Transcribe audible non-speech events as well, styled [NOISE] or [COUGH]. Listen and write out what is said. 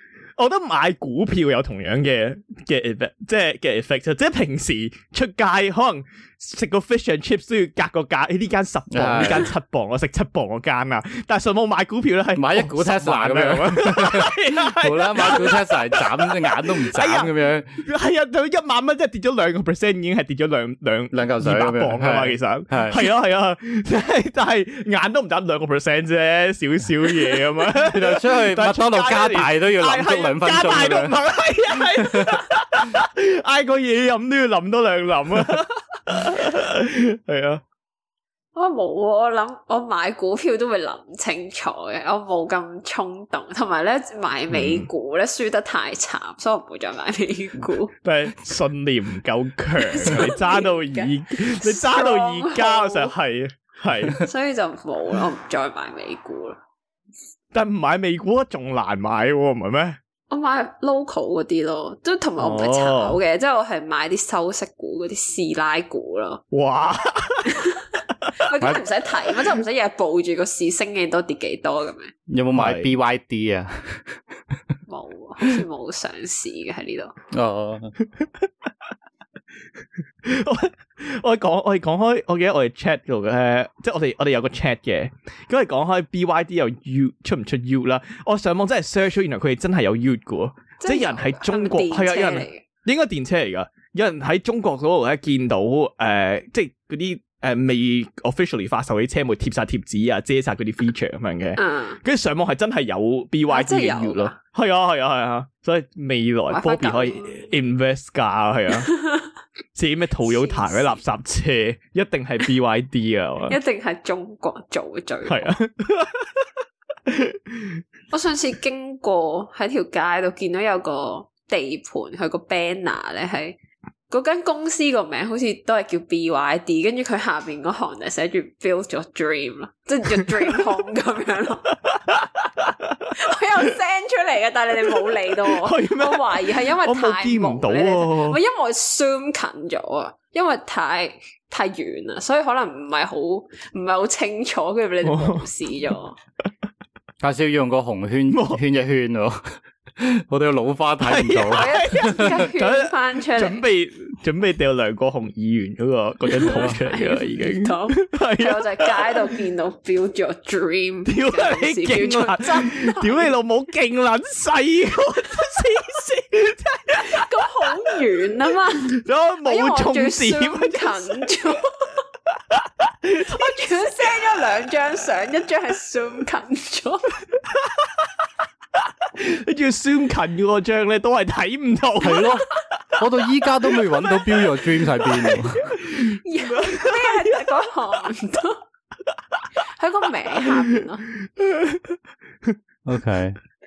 我覺得買股票有同樣嘅嘅 effect，即係嘅 effect 啊即係平時出街可能食個 fish and chips 都要隔個價，哎呢間十磅，係呢間七磅，我食七磅嗰間啊。但係上網買股票咧係哦買一股啊 Tesla 咁樣 [LAUGHS] 好樣，啦，買股 Tesla 斬隻眼都唔 [LAUGHS] 哎斬咁樣，係啊，到一萬蚊即係跌咗兩個 percent，已經係跌咗兩兩兩嚿水二咁百磅樣，噶嘛，係其實係係啊係啊， [LAUGHS] 即係但係眼都唔眨兩個 percent 啫，少少嘢咁啊。原來出去麥當勞加大都要諗足兩分加大鐘咁都樣唔。係係啊 [LAUGHS] 係啊，嗌個嘢飲都要諗多兩諗啊，係啊，我冇喎，我諗我買股票都會諗清楚嘅，我冇咁衝動，同埋咧買美嗯股咧輸得太慘，所以我唔會再買美股。但係信念唔夠強，你揸到而你揸到而 Stronghold 家我實係係， [LAUGHS] 所以就冇啦，我唔再買美股啦。但唔買美股仲難買喎，唔係咩？我買 local 嗰啲咯，即係同埋我唔哦係炒嘅，即係我係買啲收息股嗰啲師奶股 [LAUGHS] 咯。哇！喂，咁你唔使睇嘛，即係唔使日日報住個市升幾多跌幾多咁樣。有冇買係 BYD 啊？冇喎，好似冇哦上市嘅喺呢度。哦，我哋講我哋講開，我記得我哋 chat ờ, 度嘅，即係我哋我哋有個 chat 嘅，咁我哋講開 BYD 有 U 出唔出 U 啦，我上網真係 search 咗，原來佢哋真係有 U 嘅喎，即係有人喺中國係啊，有人應該電車嚟㗎，有人喺中國嗰度咧見到誒、呃即係嗰啲誒未 officially 發售嗰啲車冇貼晒貼紙啊，遮晒嗰啲 feature 咁樣嘅。嗯，跟住上啊網係真係有 BYD 真係嘅有 U 咯啊，係啊係啊係啊，所以未來買返 Bobby 可以嚿 invest 價啊係啊， [LAUGHS] 自己咩 Toyota 嗰啲垃圾車一定係 BYD 啊我覺一 [LAUGHS] 得，定係中國做嘅最好係啊，我上次經過喺條街度見到有個地盤，佢個 banner 咧係嗰間公司個名好似都係叫 BYD，跟住佢下面嗰行就寫住 Build Your Dream 咯，即係 Your Dream Home 咁樣咯。我有 send 出嚟嘅，但係你哋冇理到我，我係咩懷疑係因為我冇太見唔朦到你哋就喎我。因為我 zoom 近咗啊，因為太太遠啦，所以可能唔係好唔係好清楚，跟住你哋無視咗。介紹要用個紅 [LAUGHS] 圈圈一圈咯， [LAUGHS] 我哋個老花睇唔我到。一陣啊圈翻出啊 [LAUGHS] 準嚟，備準備掉梁國雄議員嗰、個嗰張圖出嚟啦，已 [LAUGHS] 經到，係啊我！就喺街度見到 Build Your Dream， [LAUGHS] 屌你勁撚真，屌你老母勁撚細個， [LAUGHS] 黐咁好遠啊嘛，線，我因為我冇重仲點， zoom 近咗， [LAUGHS] [LAUGHS] 我仲 send 咗兩張相，一張係 zoom 近咗，跟住 zoom 近嗰張咧都係睇唔到，啊係咯，我到依家都未揾到 Build Your Dream 喺邊。 [LAUGHS] 咩係嗰行唔得，喺個名下面 [LAUGHS] 咯。 OK，